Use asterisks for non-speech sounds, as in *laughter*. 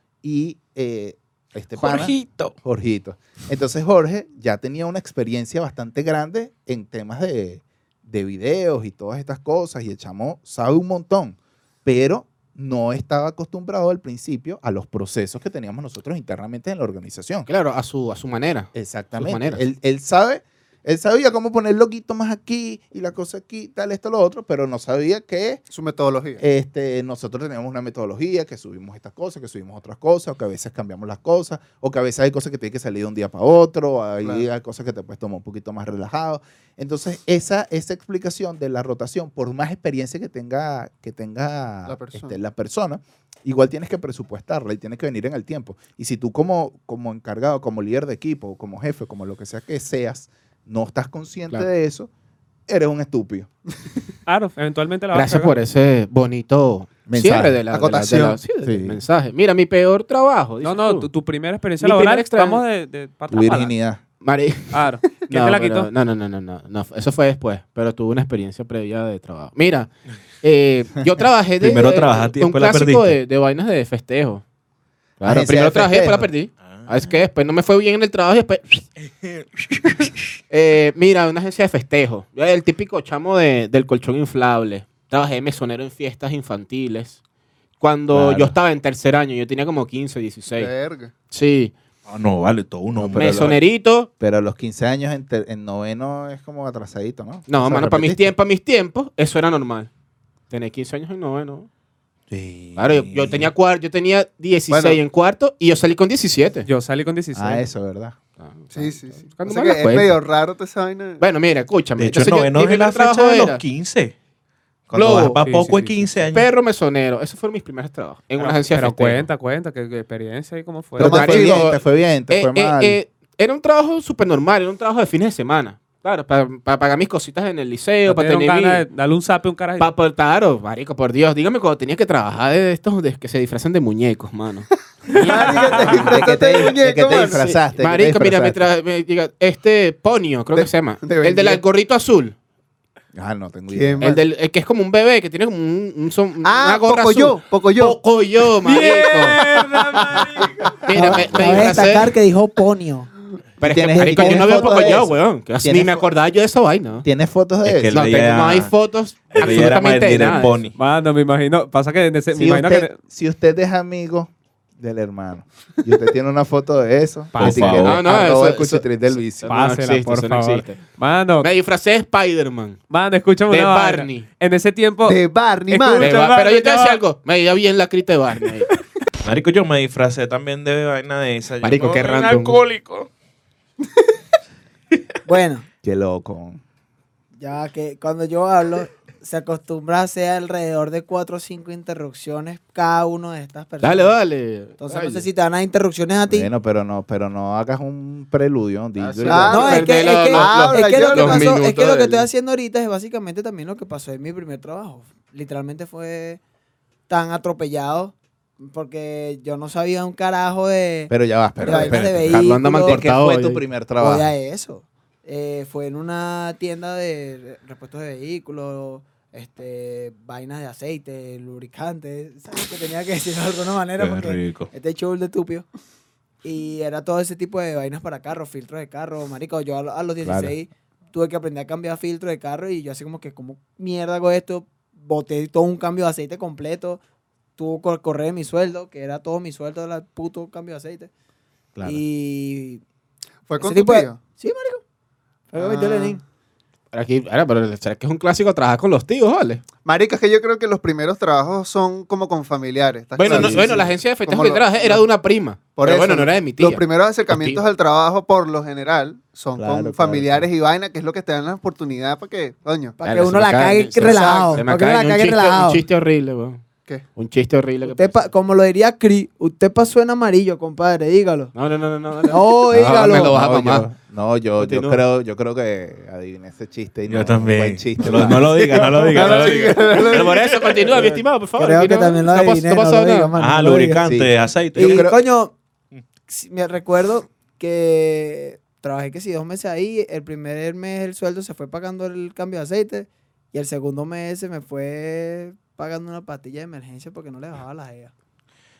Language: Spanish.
y eh, este pana- Jorgito. Entonces Jorge ya tenía una experiencia bastante grande en temas de, de videos y todas estas cosas y el chamo sabe un montón, pero no estaba acostumbrado al principio a los procesos que teníamos nosotros internamente en la organización. Claro, a su, a su manera. Exactamente. maneras. Él, él sabe, Él sabía cómo poner loquito más aquí y la cosa aquí, tal, esto, lo otro, pero no sabía que Su metodología. este, nosotros tenemos una metodología, que subimos estas cosas, que subimos otras cosas, o que a veces cambiamos las cosas, o que a veces hay cosas que tienen que salir de un día para otro, hay, Claro. hay cosas que te puedes tomar un poquito más relajado. Entonces, esa, esa explicación de la rotación, por más experiencia que tenga, que tenga La persona. este, la persona, igual tienes que presupuestarla y tienes que venir en el tiempo. Y si tú como, como encargado, como líder de equipo, como jefe, como lo que sea que seas, no estás consciente Claro. de eso, eres un estúpido. Claro, eventualmente la vas a Gracias cagar. por ese bonito Mensaje. cierre de la de la- de la- Acotación. sí, del Sí. mensaje. Mira, mi peor trabajo. No, dices no, tú. tu, tu primera experiencia Mi laboral, primer extra- vamos de, de Tu pata a pala. virginidad. Mari- Claro. ¿Quién no, te la pero- quitó? no, no, no, no, no, no, Eso fue después, pero tuve una experiencia previa de trabajo. Mira, eh, *laughs* yo trabajé de, Primero trabajaste y de un después la clásico perdiste. de, de vainas de festejo. Claro, Agencia primero de trabajé, después la festejo. perdí. Ah, Es que después no me fue bien en el trabajo y después. *laughs* Eh, mira, una agencia de festejo. Yo era El típico chamo de- del colchón inflable. Trabajé de mesonero en fiestas infantiles. Cuando Claro. yo estaba en tercer año, yo tenía como 15, 16. Verga. Sí, Ah, no, vale, todo uno. Pero lo- mesonerito. Pero a los 15 años en, ter- en noveno es como atrasadito, ¿no? No, O sea, mano, para mis, repetiste. tiempos, para mis tiempos, eso era normal. Tener 15 años en noveno. Claro, yo, yo tenía cuar- yo tenía 16 Bueno. en cuarto y yo salí con 17. Yo salí con 16. Ah, eso, ¿verdad? Ah, Sí, sí, sí. buscando O sea mal la que es cuenta. medio raro toda esa vaina. Bueno, mira, escúchame. De hecho, Entonces, yo- noveno mi es la primer trabajo fecha de era los 15. Cuando Globo. vas pa' Sí, poco sí, es sí, 15 años. perro mesonero. Esos fueron mis primeros trabajos. En Ah, pero, una agencia de pero festejo. cuenta, cuenta, qué, qué experiencia y cómo fue. Pero Lo te más fue digo, bien, te fue bien, te Eh, fue eh, mal. eh, era un trabajo súper normal, era un trabajo de fines de semana. Claro, para, pagar mis cositas en el liceo, No te para dieron tener mi- ganas de darle un zape a un carajo. Pa, pa- claro, marico, por Dios. Dígame cuando tenía que trabajar de estos de- que se disfrazan de muñecos, mano. Marica, te ¿De qué *laughs* disfrazaste te, de de qué muñeco, te mano. disfrazaste? ¿De qué te Marico, mira, me disfrazaste? tra- me llega- este ponio, creo De- que se llama. de el del Ben gorrito azul. Ah, no, tengo ¿Quién idea. más? El, del, el que es como un bebé, que tiene como un, un som- Ah, una gorra poco yo, azul. poco yo. Pocoyo, marico. *laughs* ¡Mierda, marico! Mira, me, me Cabe destacar disfracé. que dijo ponio. Pero es que, ¿Tienes- marico, yo tienes no veo fotos de Pocoyo, eso? weón. que así ¿Tienes Ni me fo- acordaba yo de esa vaina. ¿Tienes fotos de Es eso? que el No, de tengo- ella- no hay fotos El de ella era absolutamente de Madeline nada. Bonnie. Mano, me imagino. Pasa que en ese- me Si imagino usted, que. si usted es amigo del hermano y usted tiene una foto de eso, Por así que favor. No, no, arroba eso- el cuchitril del vicio. Eso no Pásela, existe, por eso no favor. existe. Mano, Me disfracé de Spider-Man. mano, escúchame De una vaina. Barney. En ese tiempo. De Barney, Escucha, De mano. Ba- Barney, pero yo te ya decía va. algo. Me iba bien la crita de Barney. Marico, yo me disfracé también de vaina de esa. Yo Marico, no qué soy un random. alcohólico. Bueno, Qué loco. ya va que cuando yo hablo, se acostumbra a hacer alrededor de cuatro o cinco interrupciones cada uno de estas personas. Dale, dale. Entonces Dale. no sé si te van a interrupciones a ti. Bueno, pero no, pero no hagas un preludio. di- Ah, sí. di- Ah, No, es que, es Perdí que, la- la- es que lo que los pasó, es que minutos lo que del- estoy haciendo ahorita es básicamente también lo que pasó en mi primer trabajo. Literalmente fue tan atropellado porque yo no sabía un carajo de... Pero ya vas, pero. de vainas de espérate. vehículos. Carlos anda mal ¿De qué cortado fue hoy. tu primer trabajo? Oiga, eso. Eh, fue en una tienda de re- repuestos de vehículos, este, vainas de aceite, lubricantes. ¿Sabes que tenía que decirlo de alguna manera? Qué Porque rico. este show de estúpido. Y era todo ese tipo de vainas para carros, filtros de carro. Marico, yo a, lo- a los 16 tuve que aprender a cambiar filtro de carro y yo así como que, ¿cómo mierda hago esto? Boté todo un cambio de aceite completo. Tuvo que correr mi sueldo, que era todo mi sueldo, era el puto cambio de aceite. Claro. Y Fue con ese tu tipo de- tío. Sí, marico. Fue Ah. con Vito Lenin. Pero Aquí, ahora, pero será que es un clásico trabajar con los tíos, ¿vale? Marica, es que yo creo que los primeros trabajos son como con familiares. ¿estás Bueno, claro? no- Sí, bueno sí. la agencia de festejos Como que lo- trabajé era de una prima. Por pero eso, bueno, no era de mi tía. Los primeros acercamientos Tío. al trabajo, por lo general, son Claro, con claro, familiares y vaina, que es lo que te dan la oportunidad para que, coño, Para que Claro, se uno me la acaba de- cague se me relajado. Se Para me que uno acaba la de un, cague chiste- un relajado. chiste horrible, weón. ¿qué? Un chiste horrible. que Usted pa- pasó. como lo diría Cri, usted pasó en amarillo, compadre, *laughs* dígalo. No, no, no, no. no, no. No, Ah, dígalo. me lo vas a No, yo, mamar. no, yo, yo Continúa. creo, yo creo que adiviné ese chiste. Y no, Yo Un buen también. chiste, *laughs* No, no lo diga, no lo diga. no lo diga. Pero por eso continúa, mi estimado, por favor. Creo aquí que no- también lo no pas- adiviné, no no pasó lo nada. diga, mano, Ah, no lo diga. lubricante, Sí. aceite. Y Yo creo- coño, si- me recuerdo que trabajé que si dos meses ahí, el primer mes el sueldo se fue pagando el cambio de aceite y el segundo mes se me fue pagando una pastilla de emergencia porque no le bajaba la EA.